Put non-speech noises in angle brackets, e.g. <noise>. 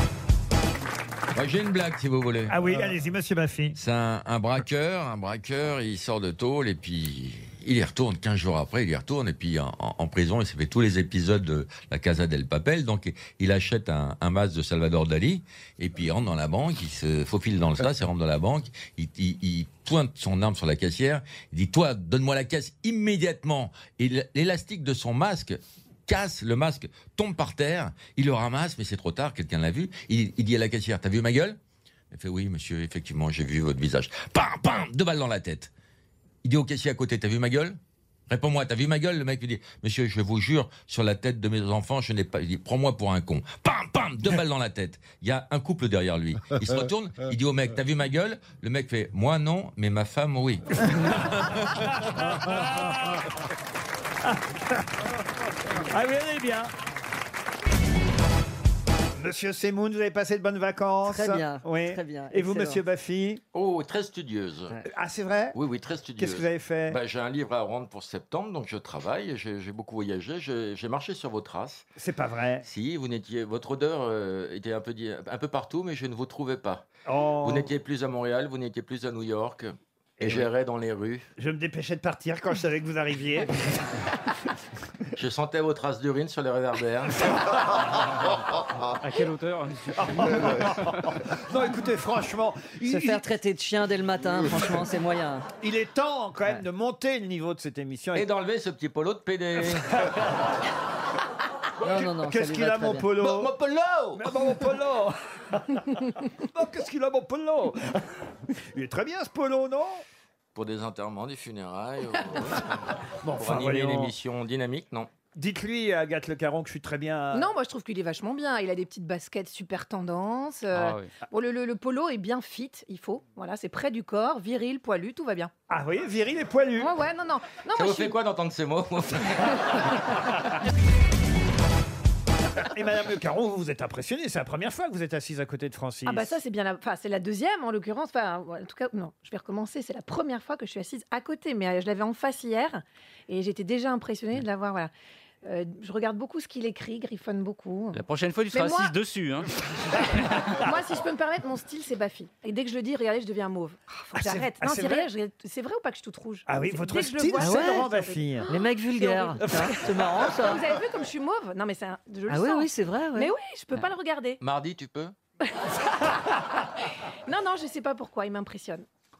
Moi, J'ai une blague si vous voulez. Ah oui, allez-y, Monsieur Baffy. C'est un, un braqueur, un braqueur, il sort de tôle et puis il y retourne 15 jours après, il y retourne et puis en, en- en prison, il s'est fait tous les épisodes de La Casa del Papel, donc il achète un, un masque de Salvador Dali et puis il rentre dans la banque, il se faufile dans le sas, il rentre dans la banque, il, il- il pointe son arme sur la caissière, il dit toi donne-moi la caisse immédiatement et l- l'élastique de son masque casse le masque, tombe par terre, il le ramasse, mais c'est trop tard, quelqu'un l'a vu, il, il dit à la caissière, t'as vu ma gueule elle fait oui, monsieur, effectivement, j'ai vu votre visage. Pam, pam, deux balles dans la tête. Il dit au caissier à côté, t'as vu ma gueule Réponds-moi, t'as vu ma gueule Le mec lui dit, monsieur, je vous jure, sur la tête de mes enfants, je n'ai pas. Il dit, prends-moi pour un con. Pam, pam, deux balles dans la tête. Il y a un couple derrière lui. Il se retourne, il dit au mec, t'as vu ma gueule Le mec fait, moi non, mais ma femme oui. Ah oui, allez bien. Monsieur Semoun, vous avez passé de bonnes vacances. Très bien, Oui. très bien, Et vous, excellent. Monsieur Baffy Oh, très studieuse. Ah, c'est vrai Oui, oui, très studieuse. Qu'est-ce que vous avez fait Bah, j'ai un livre à rendre pour septembre, donc je travaille, j'ai j'ai beaucoup voyagé, j'ai j'ai marché sur vos traces. C'est pas vrai. Si, vous n'étiez, votre odeur euh, était un peu, di- un peu partout, mais je ne vous trouvais pas. Oh, Vous n'étiez plus à Montréal, vous n'étiez plus à New York. Et j'errais dans les rues. <laughs> Ah. Je me dépêchais de partir quand je savais que vous arriviez. Je sentais vos traces d'urine sur les <laughs> réverbères. À quelle hauteur hein, <laughs> Non, écoutez, franchement, il, Se faire traiter de chien dès le matin, franchement, c'est moyen. Bah, il est temps quand même de monter le niveau de cette émission. Et d'enlever ce petit polo de <laughs> PD. Non, non, non. ça Qu'est-ce lui qu'il va a, très mon bien. polo Mon polo Mon polo <laughs> Non, qu'est-ce qu'il a, mon polo Il est très bien, ce polo, non Pour des enterrements, des <laughs> funérailles. Bon, Pour animer une voyons. émission dynamique, non. Dites-lui, Agathe Le Caron, que je suis très bien. Non, moi je trouve qu'il est vachement bien. Il a des petites baskets super tendance. euh, Ah oui. bon, le, le- le polo est bien fit, il faut. Voilà, c'est près du corps, viril, poilu, tout va bien. Ah, vous voyez, viril et poilu. Ouais, ouais, non, non. Non, Ça moi, je vous suis- fait quoi d'entendre ces mots Et Madame Le Caron, vous, vous êtes impressionnée. C'est la première fois que vous êtes assise à côté de Francis. Ah bah ça c'est bien la, enfin c'est la deuxième en l'occurrence, enfin en tout cas non, je vais recommencer, c'est la première fois que je suis assise à côté, mais euh, je l'avais en face hier et j'étais déjà impressionnée de l'avoir, voilà. Euh, je regarde beaucoup ce qu'il écrit, griffonne beaucoup. La prochaine fois, tu Mais seras moi- assise dessus. Hein. <laughs> Moi, si je peux me permettre, mon style, c'est Bafi. Et dès que je le dis, regardez, je deviens mauve. Ah, faut Ah, que c'est- j'arrête. ah, non, c'est c'est vrai vrai, je- c'est vrai ou pas que je suis toute rouge Ah oui, C'est- votre dès que je le style, vois, c'est ça me Laurent fait- Baffy. Les mecs vulgaires. <laughs> horrible. ça, C'est marrant, ça. Vous avez vu comme je suis mauve Non, mais c'est un. Je le Ah oui, sens. oui, c'est vrai. ouais. Mais oui, je peux pas le regarder. Mardi, tu peux Non, non, je sais pas pourquoi, il m'impressionne.